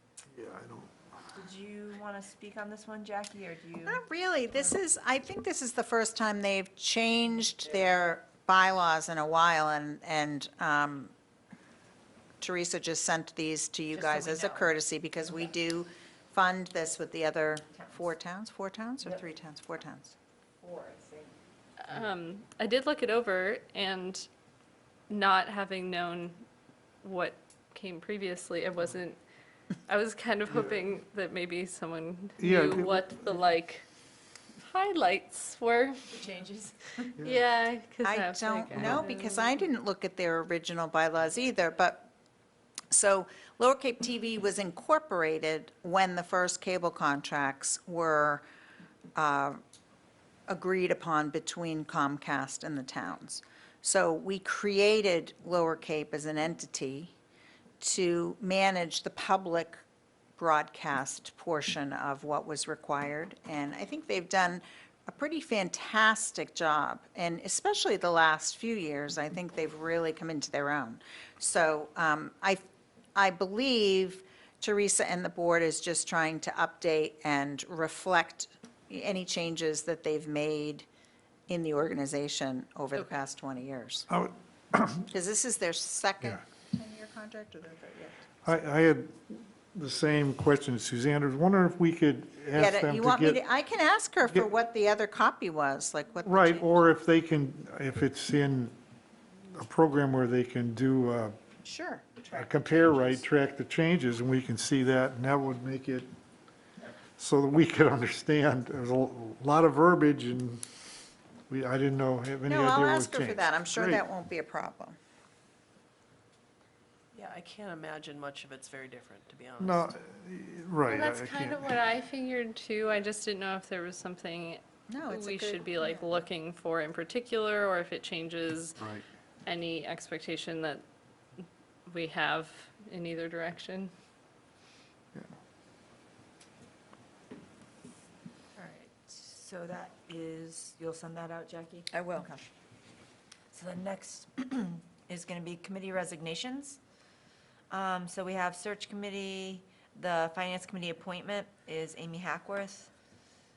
Yeah, I don't, Did you want to speak on this one, Jackie, or do you? Not really. This is, I think this is the first time they've changed their bylaws in a while, and, and um, Teresa just sent these to you Just so guys we as a know. courtesy, because we do fund this with the other four towns, four towns, or three towns, four towns? Um, I did look it over and not having known what came previously, it wasn't, I was kind of hoping that maybe someone Yeah, knew it- what the like highlights were. Changes. Yeah, because I don't know, because I didn't look at their original bylaws either, but, so Lower Cape TV was incorporated when the first cable contracts were uh, agreed upon between Comcast and the towns. So we created Lower Cape as an entity to manage the public broadcast portion of what was required. And I think they've done a pretty fantastic job, and especially the last few years, I think they've really come into their own. So um, I, I believe Teresa and the board is just trying to update and reflect any changes that they've made in the organization over the Okay. past 20 years. I would- Because this is their second Yeah. 10-year contract, or their third, yeah. I, I had the same question as Suzanne, I was wondering if we could Yeah, ask that- them you want me to get. to, I can ask her for get- what the other copy was, like what. the Right, change- or if they can, if it's in a program where they can do uh, Sure. a compare right, track the changes, and we can see that, and that would make it so that we could understand. There's a lot of verbiage, and we, I didn't know, have any idea No, what I'll was ask her for changed. that. I'm sure Great. that won't be a problem. Yeah, I can't imagine much of it's very different, to be honest. No, right. Well, that's I- I kind can't- of what I figured too. I just didn't know if there was something No, Oh, it's a we good- should be like looking for in particular, or if it changes Right. any expectation that we have in either direction. All right, so that is, you'll send that out, Jackie? I will. Okay. So the next is going to be committee resignations. Um, So we have search committee, the finance committee appointment is Amy Hackworth,